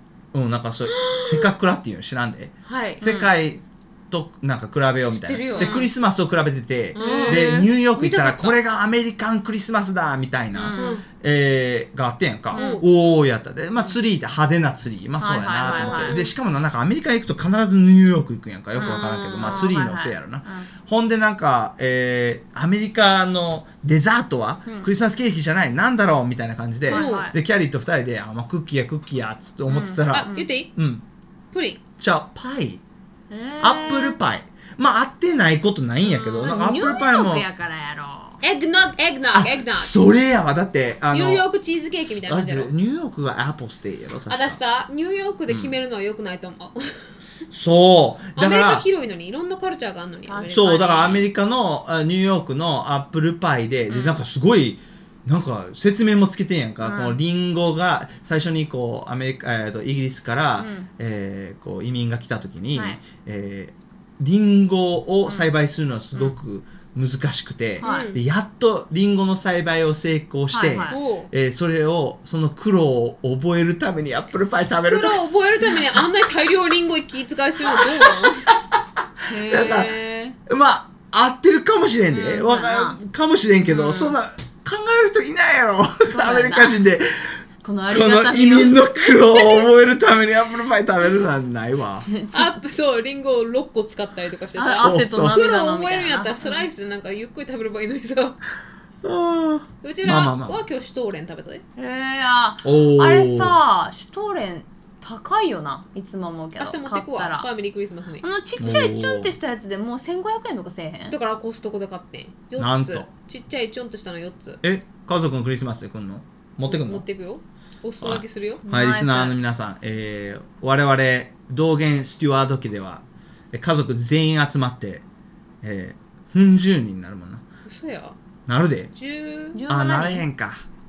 うんなんかそう「せかくら」っていうの知らんで、はい世界となんか比べようみた知っているなよでクリスマスを比べてて、うんでニューヨーク行ったら見たかったこれがアメリカンクリスマスだみたいな、うんえーがあってんやんか、うんおおやったで、まあ、ツリーって派手なツリーまあそうやなと思って、はいはいはいはいでしかもななんかアメリカ行くと必ずニューヨーク行くんやんかよくわからんけどうんまあ、ツリーはいのはいせいやろな、ほんでなんか、えーアメリカのデザートはクリスマスケーキじゃない、なんだろうみたいな感じで、はいはいでキャリーと二人であ、まあ、クッキーやクッキーやっつって思ってたら、あ言っていいうんプリンじゃあパイえアップルパイまあ合ってないことないんやけどなんかアップルパイニューヨーもクやからやろエッグノッグエッグノッあグエッグノッそれやわだってあグのニューヨークチーズケーキみたいなだっ感てじだろニューヨークがアポステイやろ確か私さニューヨークで決めるのは良くないと思う、そう アだメかリカら広いのにいろんなカルチャーがあるのに確かにそうだからアメリカのあニューヨークのアップルパイで,、でなんかすごいなんか説明もつけてんやんか、このリンゴが最初にこうアメリカ、えー、とイギリスから、えーこう移民が来た時に、はいえーリンゴを栽培するのはすごく難しくて、はいでやっとリンゴの栽培を成功して、はいはいおうえーそれをその苦労を覚えるためにアップルパイ食べるプとロかを覚えるためにあんなに大量リンゴ一気使いするのどうなのからへえまあ合ってるかもしれんで、うんわかかもしれんけど、そんな考える人いないやろうアやなメリカ人でここのありがたのみ移を民の苦労を覚えるためにアップルパイ食べるなんてないわアップそうリンゴを6個使ったりとかしてあそう汗とプロ涙をのみ覚たえいなるんやったらスライスなんかゆっくり食べればいいのにさあうちらまあはまあまあ今日シュトーレン食べたでへえあおーあれさシュトーレン高いよないつも思うけど明日持ってくわフ買ったらァミリークリスマスにあのちっちゃいチュンってしたやつでもう1500円とかせえへんだからコストコで買ってんな4んつとちっちゃいちょんとしたの4つーえ家族のクリスマスで来んの持ってくん持のってくよお裾分けするよはい、リナイススナーの皆さん、えー、我々道元スチュワード家ではえ家族全員集まって、えー、ふん10人になるもんな嘘やなるで10 15 17あなれへ人んか